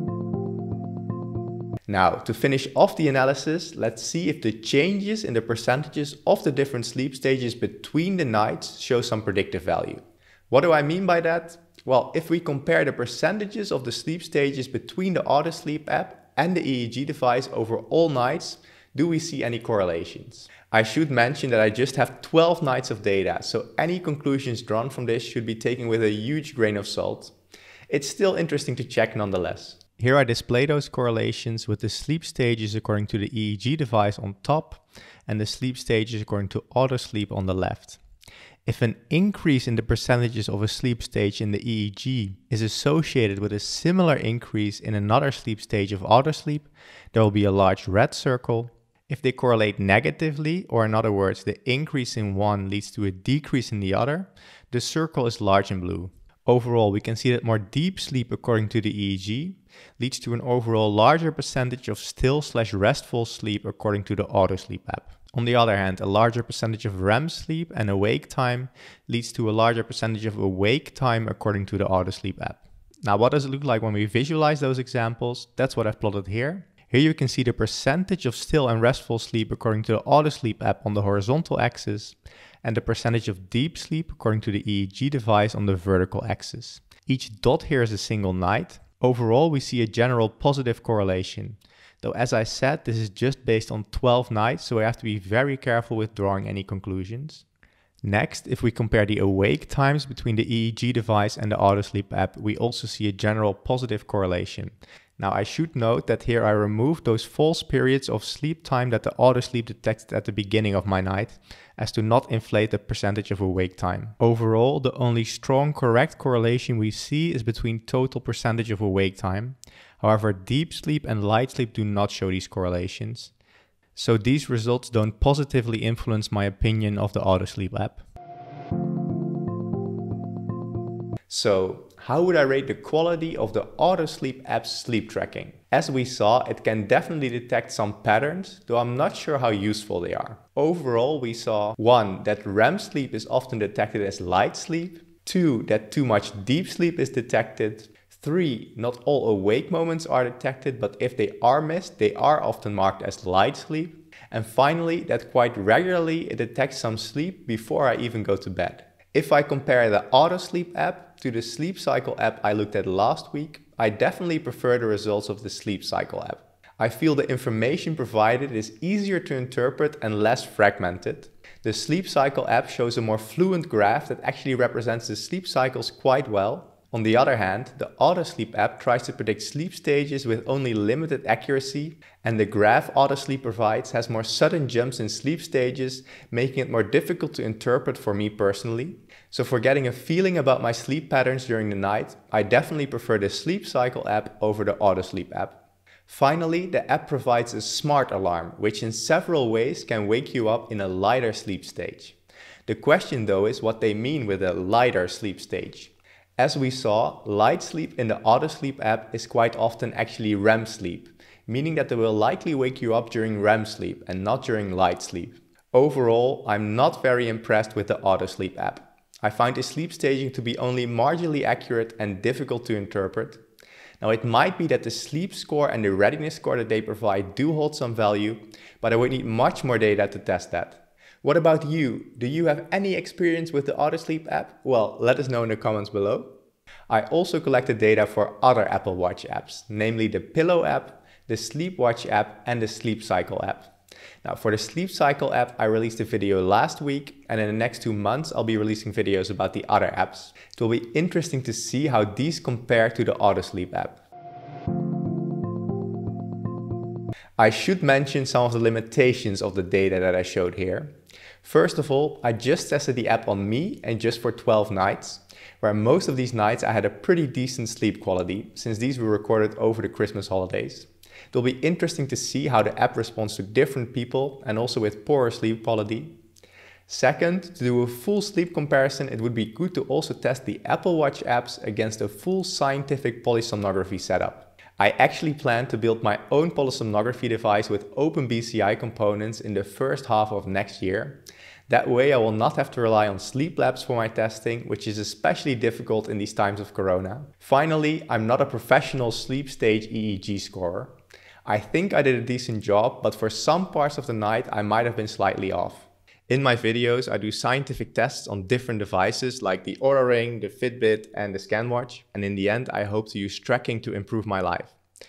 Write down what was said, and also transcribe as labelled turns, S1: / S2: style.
S1: Now, to finish off the analysis, let's see if the changes in the percentages of the different sleep stages between the nights show some predictive value. What do I mean by that? Well, if we compare the percentages of the sleep stages between the Autosleep app and the EEG device over all nights, do we see any correlations? I should mention that I just have 12 nights of data, so any conclusions drawn from this should be taken with a huge grain of salt. It's still interesting to check nonetheless. Here I display those correlations with the sleep stages according to the EEG device on top and the sleep stages according to Autosleep on the left. If an increase in the percentages of a sleep stage in the EEG is associated with a similar increase in another sleep stage of autosleep, there will be a large red circle. If they correlate negatively, or in other words, the increase in one leads to a decrease in the other, the circle is large in blue. Overall, we can see that more deep sleep according to the EEG leads to an overall larger percentage of still slash restful sleep according to the Autosleep app. On the other hand, a larger percentage of REM sleep and awake time leads to a larger percentage of awake time according to the Autosleep app. Now, what does it look like when we visualize those examples? That's what I've plotted here. Here you can see the percentage of still and restful sleep according to the Autosleep app on the horizontal axis and the percentage of deep sleep according to the EEG device on the vertical axis. Each dot here is a single night. Overall, we see a general positive correlation. Though as I said, this is just based on 12 nights, so I have to be very careful with drawing any conclusions. Next, if we compare the awake times between the EEG device and the Autosleep app, we also see a general positive correlation. Now I should note that here I removed those false periods of sleep time that the Autosleep detected at the beginning of my night, as to not inflate the percentage of awake time. Overall, the only strong correct correlation we see is between total percentage of awake time, However, deep sleep and light sleep do not show these correlations. So these results don't positively influence my opinion of the Autosleep app. So how would I rate the quality of the Autosleep app's sleep tracking? As we saw, it can definitely detect some patterns, though I'm not sure how useful they are. Overall, we saw 1. that REM sleep is often detected as light sleep, 2. that too much deep sleep is detected, Three, not all awake moments are detected, but if they are missed, they are often marked as light sleep. And finally, that quite regularly it detects some sleep before I even go to bed. If I compare the Autosleep app to the Sleep Cycle app I looked at last week, I definitely prefer the results of the Sleep Cycle app. I feel the information provided is easier to interpret and less fragmented. The Sleep Cycle app shows a more fluent graph that actually represents the sleep cycles quite well, on the other hand, the Autosleep app tries to predict sleep stages with only limited accuracy, and the graph Autosleep provides has more sudden jumps in sleep stages, making it more difficult to interpret for me personally. So for getting a feeling about my sleep patterns during the night, I definitely prefer the Sleep Cycle app over the Autosleep app. Finally, the app provides a smart alarm, which in several ways can wake you up in a lighter sleep stage. The question though is what they mean with a lighter sleep stage. As we saw, light sleep in the Autosleep app is quite often actually REM sleep, meaning that they will likely wake you up during REM sleep and not during light sleep. Overall, I'm not very impressed with the Autosleep app. I find the sleep staging to be only marginally accurate and difficult to interpret. Now it might be that the sleep score and the readiness score that they provide do hold some value, but I would need much more data to test that. What about you? Do you have any experience with the Autosleep app? Well, let us know in the comments below. I also collected data for other Apple Watch apps, namely the Pillow app, the Sleep Watch app and the Sleep Cycle app. Now for the Sleep Cycle app, I released a video last week and in the next two months, I'll be releasing videos about the other apps. It will be interesting to see how these compare to the Autosleep app. I should mention some of the limitations of the data that I showed here. First of all, I just tested the app on me and just for 12 nights, where most of these nights I had a pretty decent sleep quality since these were recorded over the Christmas holidays. It will be interesting to see how the app responds to different people and also with poorer sleep quality. Second, to do a full sleep comparison, it would be good to also test the Apple Watch apps against a full scientific polysomnography setup. I actually plan to build my own polysomnography device with OpenBCI components in the first half of next year. That way I will not have to rely on sleep labs for my testing, which is especially difficult in these times of corona. Finally, I'm not a professional sleep stage EEG scorer. I think I did a decent job, but for some parts of the night I might have been slightly off. In my videos, I do scientific tests on different devices like the Oura Ring, the Fitbit and the ScanWatch. And in the end, I hope to use tracking to improve my life.